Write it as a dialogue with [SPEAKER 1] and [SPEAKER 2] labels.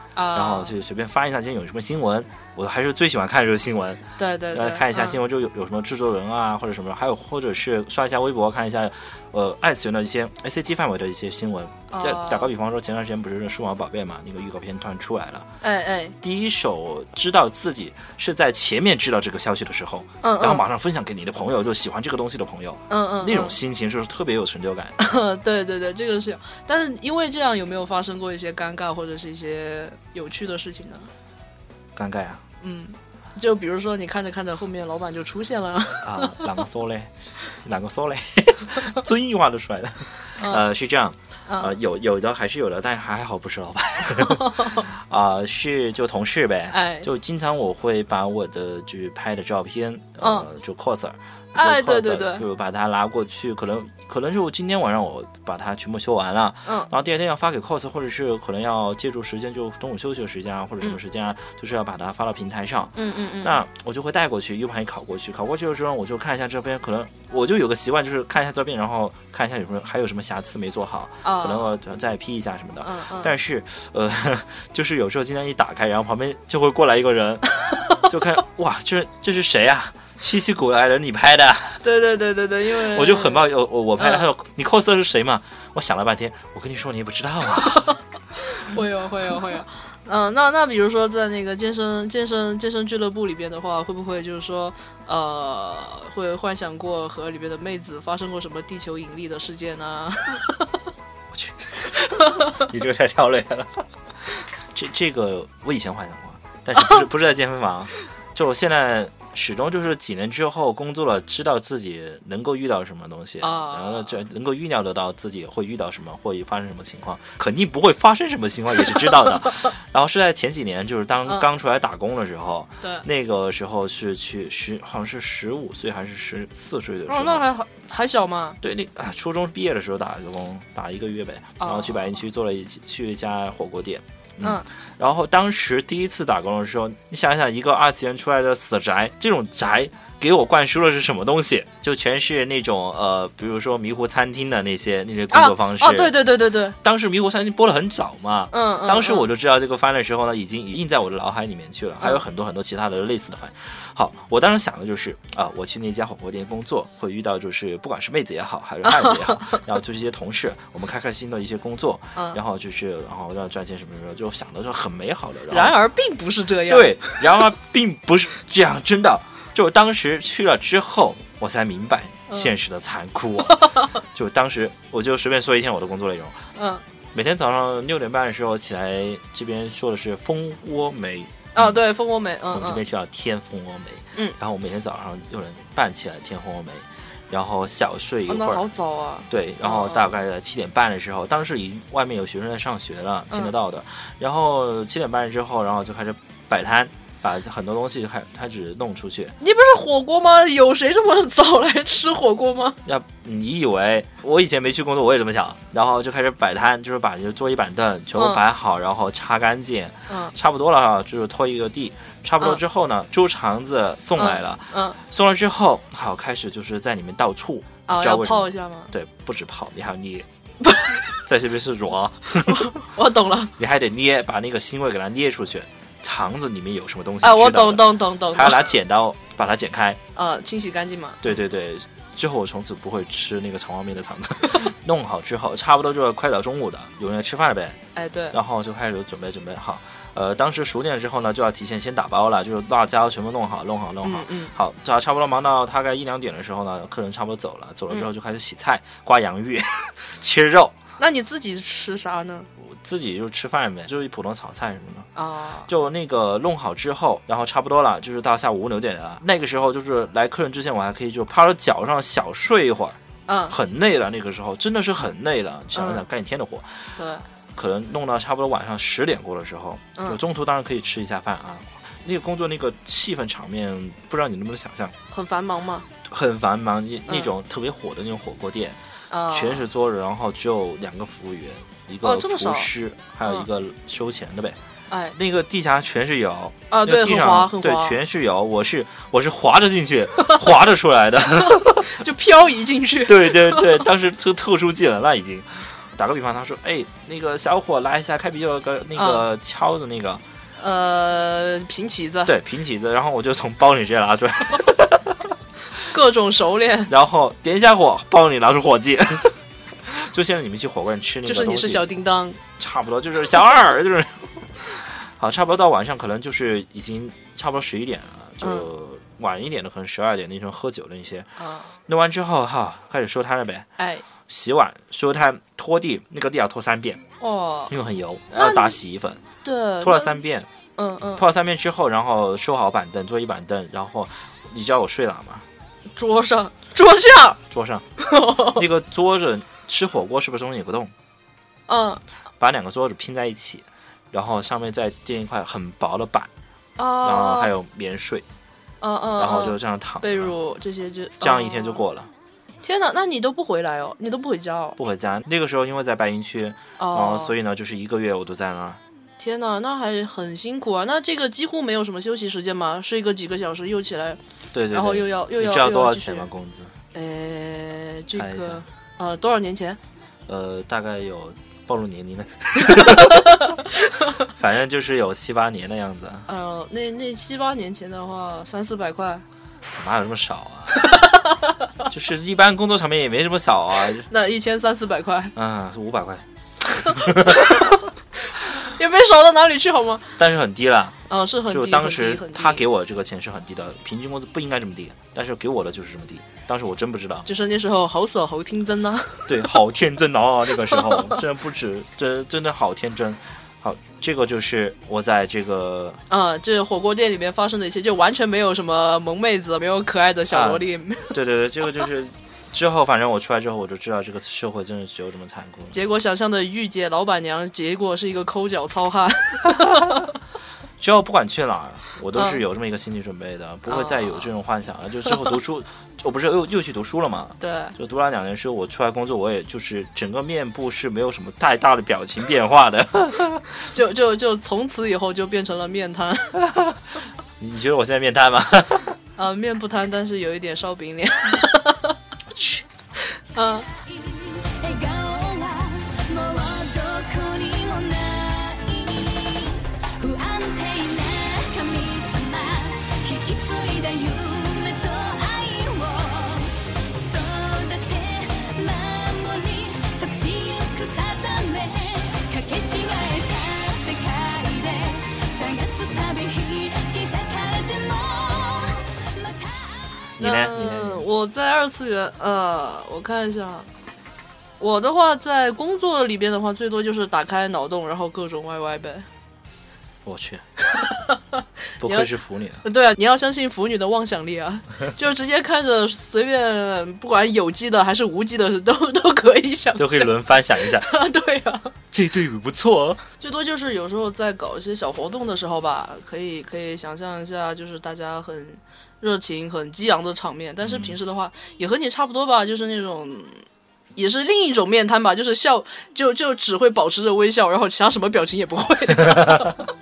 [SPEAKER 1] 啊，
[SPEAKER 2] 然后去随便翻一下今天有什么新闻。我还是最喜欢看就是新闻，
[SPEAKER 1] 对对
[SPEAKER 2] 然
[SPEAKER 1] 对
[SPEAKER 2] 后，看一下
[SPEAKER 1] 嗯
[SPEAKER 2] 新闻之后有有什么制作人啊，或者什么，还有或者是刷一下微博看一下，呃，二次元的一些 A C G 范围的一些新闻。再
[SPEAKER 1] 哦
[SPEAKER 2] 打个比方说，前段时间不是《数码宝贝》嘛，那个预告片突然出来了，
[SPEAKER 1] 哎哎，
[SPEAKER 2] 第一手知道自己是在前面知道这个消息的时候，
[SPEAKER 1] 嗯
[SPEAKER 2] 然后
[SPEAKER 1] 嗯
[SPEAKER 2] 马上分享给你的朋友，就喜欢这个东西的朋友，
[SPEAKER 1] 嗯嗯，
[SPEAKER 2] 那种
[SPEAKER 1] 嗯
[SPEAKER 2] 心情就是特别有成就感。
[SPEAKER 1] 对对对，这个是有，但是因为这样，有没有发生过一些尴尬或者是一些有趣的事情呢？
[SPEAKER 2] 尴尬啊！
[SPEAKER 1] 嗯，就比如说你看着看着，后面老板就出现了，
[SPEAKER 2] 啊，哪个说嘞？ 哪个说嘞？ 遵义话都出来了。
[SPEAKER 1] 嗯
[SPEAKER 2] 呃，是这样，呃，有有的还是有的，但还好不是 老板，啊、是就同事呗。
[SPEAKER 1] 哎
[SPEAKER 2] 就经常我会把我的就是拍的照片，呃，就 coser，
[SPEAKER 1] 嗯哎
[SPEAKER 2] 就 coser，
[SPEAKER 1] 对对对
[SPEAKER 2] 就把它拉过去，可能可能就今天晚上我把它全部修完了，
[SPEAKER 1] 嗯
[SPEAKER 2] 然后第二天要发给 cos，或者是可能要借助时间，就中午休息的时间啊，或者什么时间啊，就是要把它发到平台上，
[SPEAKER 1] 嗯嗯嗯，
[SPEAKER 2] 那我就会带过去 U 盘一拷过去，拷过去的时候我就看一下这边，可能我就有个习惯，就是看一下这边，然后看一下有什么还有什么瑕疵没做好，
[SPEAKER 1] 啊，
[SPEAKER 2] 可能我再 P 一下什么的。
[SPEAKER 1] 嗯嗯，
[SPEAKER 2] 但是呃，就是有时候今天一打开，然后旁边就会过来一个 人，就看哇，这这是谁啊？稀奇古怪的，你拍的啊，
[SPEAKER 1] 对对对对对，因为
[SPEAKER 2] 我就很冒，我我我拍的。
[SPEAKER 1] 嗯
[SPEAKER 2] 他说你 cos 的是谁嘛？我想了半天，我跟你说你也不知道啊。
[SPEAKER 1] 会有会有会有。嗯，那那比如说在那个健身健身健身俱乐部里边的话，会不会就是说，呃，会幻想过和里边的妹子发生过什么地球引力的事件呢？
[SPEAKER 2] 你这个太跳跃了。 这这个我以前幻想过，但
[SPEAKER 1] 哦
[SPEAKER 2] 是不是不是在健身房，就我现在始终就是几年之后工作了，知道自己能够遇到什么东西，
[SPEAKER 1] 啊
[SPEAKER 2] 然后呢，这能够预料得到自己会遇到什么，会发生什么情况，肯定不会发生什么情况也是知道 的。然后是在前几年，就是当
[SPEAKER 1] 嗯
[SPEAKER 2] 刚出来打工的时候，
[SPEAKER 1] 对，
[SPEAKER 2] 那个时候是去十好像是十五岁还是十四岁的时候，
[SPEAKER 1] 哦，那还好还小嘛，
[SPEAKER 2] 对，那啊，初中毕业的时候打的工，打一个月呗，然
[SPEAKER 1] 哦
[SPEAKER 2] 后去白云区做了一去一家火锅店。
[SPEAKER 1] 嗯，
[SPEAKER 2] 然后当时第一次打工的时候，你想想，一个二次元出来的死宅，这种宅给我灌输的是什么东西？就全是那种呃，比如说迷糊餐厅的那些那些工
[SPEAKER 1] 啊
[SPEAKER 2] 作方式。
[SPEAKER 1] 哦，对对对对对，
[SPEAKER 2] 当时迷糊餐厅播的很早嘛，
[SPEAKER 1] 嗯，嗯
[SPEAKER 2] 当时我
[SPEAKER 1] 嗯
[SPEAKER 2] 就知道这个番的时候呢，已经印在我的脑海里面去了，还有很多很多其他的类似的番。好，我当时想的就是啊、我去那家火锅店工作，会遇到就是不管是妹子也好，还是汉子也 好，然后就是一些同事，我们开开心的一些工作，
[SPEAKER 1] 嗯
[SPEAKER 2] 然后就是然后要赚钱什么什么，就想的就很美好的。
[SPEAKER 1] 然
[SPEAKER 2] 后
[SPEAKER 1] 而并不是这样，，
[SPEAKER 2] 对，然而并不是这样，真的。就当时去了之后，我才明白现实的残酷 啊！就当时我就随便说一天我的工作内容，
[SPEAKER 1] 嗯，
[SPEAKER 2] 每天早上六点半的时候起来，这边说的是蜂窝煤，
[SPEAKER 1] 哦，对，蜂窝煤，
[SPEAKER 2] 我
[SPEAKER 1] 嗯
[SPEAKER 2] 们这边
[SPEAKER 1] 嗯，
[SPEAKER 2] 叫天蜂窝煤。
[SPEAKER 1] 嗯，
[SPEAKER 2] 然后我每天早上六点半起来天蜂窝煤，然后小睡一
[SPEAKER 1] 哦，那
[SPEAKER 2] 会儿。
[SPEAKER 1] 好早啊，
[SPEAKER 2] 对，然后大概在七点半的时候，当时已经外面有学生在上学了，
[SPEAKER 1] 嗯
[SPEAKER 2] 听得到的。然后七点半之后，然后就开始摆摊，把很多东西就开开始弄出去。
[SPEAKER 1] 你不是火锅吗？有谁这么早来吃火锅吗？
[SPEAKER 2] 要你以为我以前没去工作，我也这么想，然后就开始摆摊，就是把这个桌椅板凳全部
[SPEAKER 1] 嗯
[SPEAKER 2] 摆好，然后擦干净，
[SPEAKER 1] 嗯
[SPEAKER 2] 差不多了啊，就是拖一个地，差不多之后呢，猪肠子送来了，
[SPEAKER 1] 嗯，
[SPEAKER 2] 送了之后，好开始就是在里面到处，
[SPEAKER 1] 啊，
[SPEAKER 2] 知道
[SPEAKER 1] 要
[SPEAKER 2] 为什
[SPEAKER 1] 泡
[SPEAKER 2] 么
[SPEAKER 1] 一？下吗？
[SPEAKER 2] 对，不止泡，你还要捏， 在这边是软，
[SPEAKER 1] 我懂了，
[SPEAKER 2] 你还得捏，把那个腥味给它捏出去，肠子里面有什么东西？
[SPEAKER 1] 哎，我
[SPEAKER 2] 知道
[SPEAKER 1] 懂
[SPEAKER 2] 的，
[SPEAKER 1] 懂懂懂
[SPEAKER 2] 还
[SPEAKER 1] 懂
[SPEAKER 2] 要，拿剪刀把它剪开，
[SPEAKER 1] 呃，清洗干净嘛，
[SPEAKER 2] 对对对，之后我从此不会吃那个肠旺面的肠子。 弄好之后，差不多就是快到中午的，有人来吃饭了呗，
[SPEAKER 1] 哎，对，
[SPEAKER 2] 然后就开始准备准备好。呃，当时熟练之后呢，就要提前先打包了，就是辣椒全部弄好，弄好，弄好。
[SPEAKER 1] 嗯嗯
[SPEAKER 2] 好，这差不多忙到大概一两点的时候呢，客人差不多走了，走
[SPEAKER 1] 嗯
[SPEAKER 2] 了之后就开始洗菜、刮洋芋、 切肉，
[SPEAKER 1] 那你自己吃啥呢？
[SPEAKER 2] 我自己就吃饭呗，就是普通炒菜什么的。
[SPEAKER 1] 啊，
[SPEAKER 2] 就那个弄好之后，然后差不多了，就是到下午五六点了。那个时候就是来客人之前，我还可以就趴到脚上小睡一会儿，
[SPEAKER 1] 嗯，
[SPEAKER 2] 很累了，那个时候真的是很累了，想了想干一天的活，
[SPEAKER 1] 对，
[SPEAKER 2] 可能弄到差不多晚上十点过的时候，
[SPEAKER 1] 嗯
[SPEAKER 2] 就中途当然可以吃一下饭啊。那个工作那个气氛场面，不知道你能不能想象，
[SPEAKER 1] 很繁忙嘛，
[SPEAKER 2] 很繁忙，那那种特别火的那种火锅店，
[SPEAKER 1] 啊，
[SPEAKER 2] 全是桌子，然后只有两个服务员，一个
[SPEAKER 1] 哦这么
[SPEAKER 2] 厨
[SPEAKER 1] 少嗯
[SPEAKER 2] 师，还有一个收钱的呗。
[SPEAKER 1] 哎
[SPEAKER 2] 那个地下全是油
[SPEAKER 1] 啊，
[SPEAKER 2] 那个
[SPEAKER 1] 对，
[SPEAKER 2] 地
[SPEAKER 1] 很滑
[SPEAKER 2] 上
[SPEAKER 1] 很
[SPEAKER 2] 对
[SPEAKER 1] 滑，
[SPEAKER 2] 全是油，我是我是滑着进去， 滑着出来的。
[SPEAKER 1] 就漂移进去，
[SPEAKER 2] 对对对，当时就特殊技能了已经。打个比方，他说：“哎，那个小伙来一下开啤酒个那
[SPEAKER 1] 嗯
[SPEAKER 2] 个敲的那个，
[SPEAKER 1] 呃，平起 子，
[SPEAKER 2] 对平起子。”然后我就从包里直接拿出 来，
[SPEAKER 1] 各种熟练，
[SPEAKER 2] 然后点一下火，包里拿出火机。 就现在你们去火锅店吃那
[SPEAKER 1] 就
[SPEAKER 2] 个
[SPEAKER 1] 是
[SPEAKER 2] 东
[SPEAKER 1] 你
[SPEAKER 2] 西，
[SPEAKER 1] 是小叮当，
[SPEAKER 2] 差不多就是小二， 就是好，差不多到晚上可能就是已经差不多十一点了，
[SPEAKER 1] 嗯
[SPEAKER 2] 就晚一点的可能十二点那种喝酒的那些，
[SPEAKER 1] 啊，
[SPEAKER 2] 弄完之后哈，开始收摊了呗，
[SPEAKER 1] 哎，
[SPEAKER 2] 洗碗、收摊、拖地，那个地要拖三遍。
[SPEAKER 1] 哦，
[SPEAKER 2] 因为很油，
[SPEAKER 1] 那
[SPEAKER 2] 要
[SPEAKER 1] 你
[SPEAKER 2] 打洗衣粉，
[SPEAKER 1] 对，
[SPEAKER 2] 拖了
[SPEAKER 1] 那
[SPEAKER 2] 三遍，
[SPEAKER 1] 嗯嗯，
[SPEAKER 2] 拖到三遍之后，然后收好板凳，坐一板凳，然后你知道我睡哪吗？
[SPEAKER 1] 桌上桌下，
[SPEAKER 2] 桌 上那个桌子吃火锅是不是中间有个洞？
[SPEAKER 1] 嗯
[SPEAKER 2] 把两个桌子拼在一起，然后上面再垫一块很薄的板，然后
[SPEAKER 1] 哦，
[SPEAKER 2] 还有棉睡，
[SPEAKER 1] 嗯嗯，
[SPEAKER 2] 然后
[SPEAKER 1] 嗯
[SPEAKER 2] 就这样躺着
[SPEAKER 1] 被褥这些就
[SPEAKER 2] 这样一天就。
[SPEAKER 1] 哦
[SPEAKER 2] 过了，
[SPEAKER 1] 天哪，那你都不回来哦，你都不回家哦。
[SPEAKER 2] 不回家。那个时候因为在白云区，然后
[SPEAKER 1] 哦，
[SPEAKER 2] 所以呢，就是一个月我都在那儿。
[SPEAKER 1] 天哪，那还很辛苦啊。那这个几乎没有什么休息时间嘛，睡个几个小时又起来，
[SPEAKER 2] 对对对，
[SPEAKER 1] 然后又要又
[SPEAKER 2] 你
[SPEAKER 1] 要
[SPEAKER 2] 知道多少
[SPEAKER 1] 又要继续
[SPEAKER 2] 钱吗？？工资？
[SPEAKER 1] 呃，这
[SPEAKER 2] 猜一下
[SPEAKER 1] 个呃多少年前？
[SPEAKER 2] 呃，大概有暴露 年龄的，反正就是有七八年的样子。
[SPEAKER 1] 呃，那那七八年前的话，三四百块，
[SPEAKER 2] 哪有那么少啊？ 就是一般工作场面也没这么少啊，
[SPEAKER 1] 那一千三四百块
[SPEAKER 2] 啊，是五百块，
[SPEAKER 1] 也没少到哪里去好吗？
[SPEAKER 2] 但是很低了。
[SPEAKER 1] 啊、是很低，
[SPEAKER 2] 就当时
[SPEAKER 1] 很低很低，
[SPEAKER 2] 他给我这个钱是很低的，平均工资不应该这么低，但是给我的就是这么低。当时我真不知道
[SPEAKER 1] 就是那时候猴手猴听真呐、
[SPEAKER 2] 对，好天真哦，那个时候真的不止，真真的好天真。好，这个就是我在这个
[SPEAKER 1] 啊，这火锅店里面发生的一切，就完全没有什么萌妹子，没有可爱的小萝莉，
[SPEAKER 2] 对对对，这个就是之后，反正我出来之后，我就知道这个社会真的只有这么残酷。
[SPEAKER 1] 结果想象的御姐老板娘，结果是一个抠脚糙汉。
[SPEAKER 2] 之后不管去哪儿，我都
[SPEAKER 1] 嗯
[SPEAKER 2] 是有这么一个心理准备的，不会再
[SPEAKER 1] 啊
[SPEAKER 2] 有这种幻想了。就之后读书，我不是又又去读书了嘛？
[SPEAKER 1] 对，
[SPEAKER 2] 就读了两年书，我出来工作，我也就是整个面部是没有什么太大的表情变化的。
[SPEAKER 1] 就就就从此以后就变成了面瘫，
[SPEAKER 2] 你觉得我现在面瘫吗？
[SPEAKER 1] 呃，面不瘫，但是有一点烧饼脸。嗯、
[SPEAKER 3] 「笑顔がもうどこにもない」「不安定な神様」「引き継いだ夢と愛を」「育て守り」「託しゆく定め」「かけ違えた世界で」「探すたび引き裂かれてもまた
[SPEAKER 2] 你呢？你呢？
[SPEAKER 1] 嗯，我在二次元，呃，我看一下，我的话在工作里边的话，最多就是打开脑洞，然后各种 YY 呗。
[SPEAKER 2] 我 去，不
[SPEAKER 1] 你要
[SPEAKER 2] 愧是腐女，
[SPEAKER 1] 对啊，你要相信腐女的妄想 力啊，就直接看着随便，不管有机的还是无机的，都都可以想象。
[SPEAKER 2] 都可以轮番想一下，
[SPEAKER 1] 对啊，
[SPEAKER 2] 这对比不错哦。
[SPEAKER 1] 最多就是有时候在搞一些小活动的时候吧，可以可以想象一下，就是大家很热情、很激昂的场面。但是平
[SPEAKER 2] 嗯
[SPEAKER 1] 时的话，也和你差不多吧，就是那种。也是另一种面瘫吧，就是笑，就就只会保持着微笑，然后其他什么表情也不会。